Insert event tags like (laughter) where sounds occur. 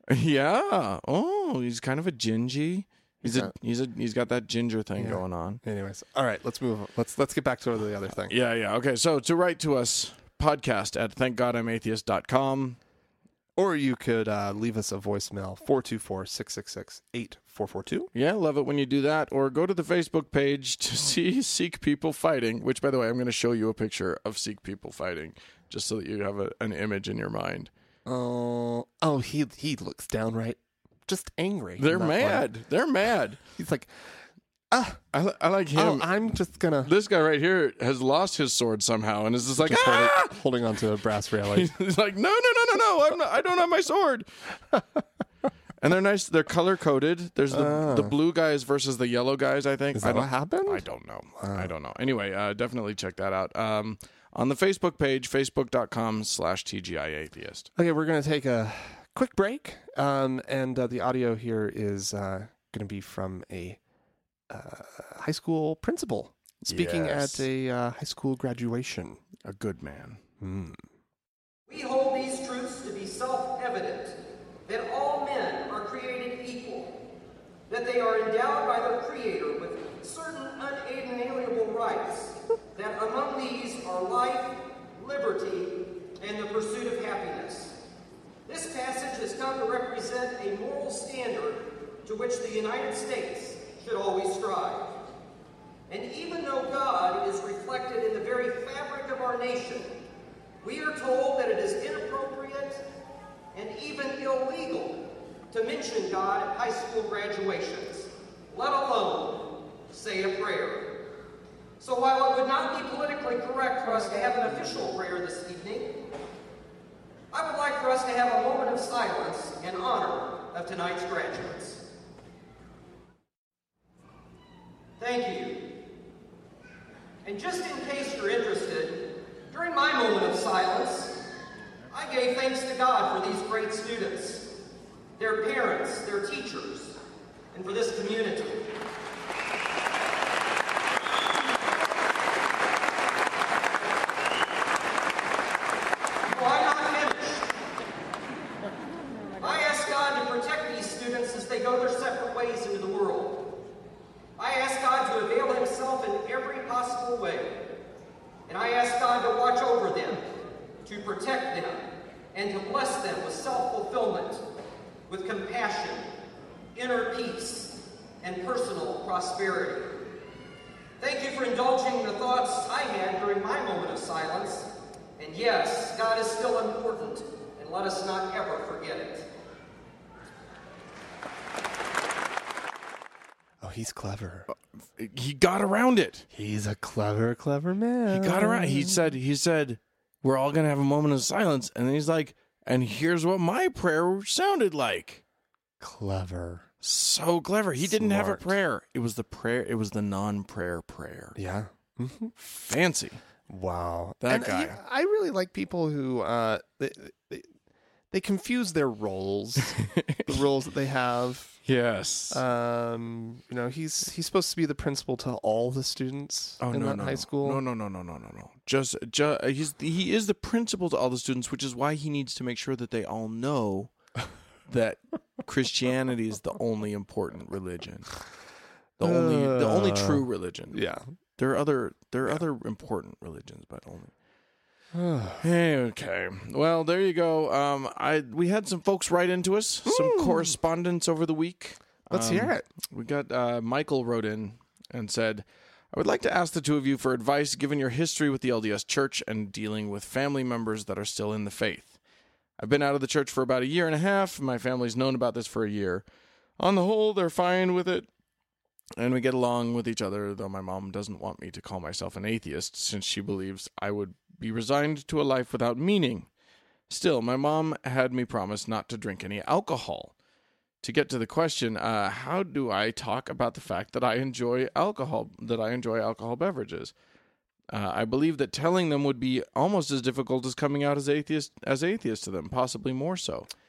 yeah. Oh, he's kind of a gingy. He's Yeah. a he's a he's got that ginger thing Yeah. going on. Anyways, all right, let's move. on. Let's let's get back to the other thing. Yeah, yeah. Okay. So to write to us, podcast at thankgodimatheist.com. Or you could uh, leave us a voicemail 424-666-8442. Yeah, love it when you do that. Or go to the Facebook page Oh. to see Sikh people fighting, which, by the way, I'm going to show you a picture of Sikh people fighting just so that you have a, an image in your mind. Oh, oh, he he looks downright just angry. in They're that one. mad. They're mad. He's like, ah, I, li- I like oh, him. I'm just gonna this guy right here has lost his sword somehow and is just like, just hold ah! (laughs) it- holding onto a brass railing. He's like, no, no, no, no, no. I'm not, I don't have (laughs) my sword. and they're nice. They're color coded. There's the, the blue guys versus the yellow guys, I think. Oh. Is I that don't, what happened? I don't know. I don't know. Anyway, uh, definitely check that out. Um, on the Facebook page, facebook.com slash TGI atheist. Okay, we're going to take a quick break. Um, and uh, the audio here is uh, going to be from a uh, high school principal speaking Yes. at a uh, high school graduation. A good man. We hold these truths to be self evident that all men are created equal, that they are endowed by their Creator with certain unalienable rights, that among these are life, liberty, and the pursuit of happiness. This passage has come to represent a moral standard to which the United States should always strive. And even though God is reflected in the very fabric of our nation, we are told that it is inappropriate and even illegal to mention God at high school graduations, let alone say a prayer. So while it would not be politically correct for us to have an official prayer this evening, I would like for us to have a moment of silence in honor of tonight's graduates. Thank you. And just in case you're interested, during my moment of silence, I gave thanks to God for these great students, their parents, their teachers, and for this community. No, I'm not finished. I ask God to protect these students as they go their separate ways into the world. I ask God to avail himself in every possible way. And I ask God to watch over them, to protect them, and to bless them with self fulfillment, with compassion, inner peace, and personal prosperity. Thank you for indulging the thoughts I had during my moment of silence. And yes, God is still important, and let us not ever forget it. Oh, he's clever. He got around it. He's a clever, clever man. He got around. He said, he said, we're all going to have a moment of silence. And then he's like, and here's what my prayer sounded like. clever. So clever. He didn't have a Smart. prayer. It was the prayer. It was the non-prayer prayer. Yeah. Fancy. Wow. That And, guy. yeah, I really like people who uh, they, they, they confuse their roles, (laughs) the roles that they have. yes. Um, you know, he's he's supposed to be the principal to all the students oh in no, that no, high no. school. No, no, no, no, no, no, no. Just, ju- uh, he's he is the principal to all the students, which is why he needs to make sure that they all know (laughs) that Christianity is the only important religion. The only the only Uh, true religion. Yeah. There are other there are other important religions, but only (sighs) Hey, Okay. Well, there you go. Um, I we had some folks write into us, some correspondence over the week. Let's Um, hear it. We got uh, Michael wrote in and said, "I would like to ask the two of you for advice, given your history with the LDS Church and dealing with family members that are still in the faith. I've been out of the church for about a year and a half. My family's known about this for a year. On the whole, they're fine with it." And we get along with each other, though my mom doesn't want me to call myself an atheist since she believes I would be resigned to a life without meaning. Still, my mom had me promise not to drink any alcohol. To get to the question, uh, how do I talk about the fact that I enjoy alcohol, that I enjoy alcohol beverages? Uh, I believe that telling them would be almost as difficult as coming out as atheist as atheist to them, possibly more so.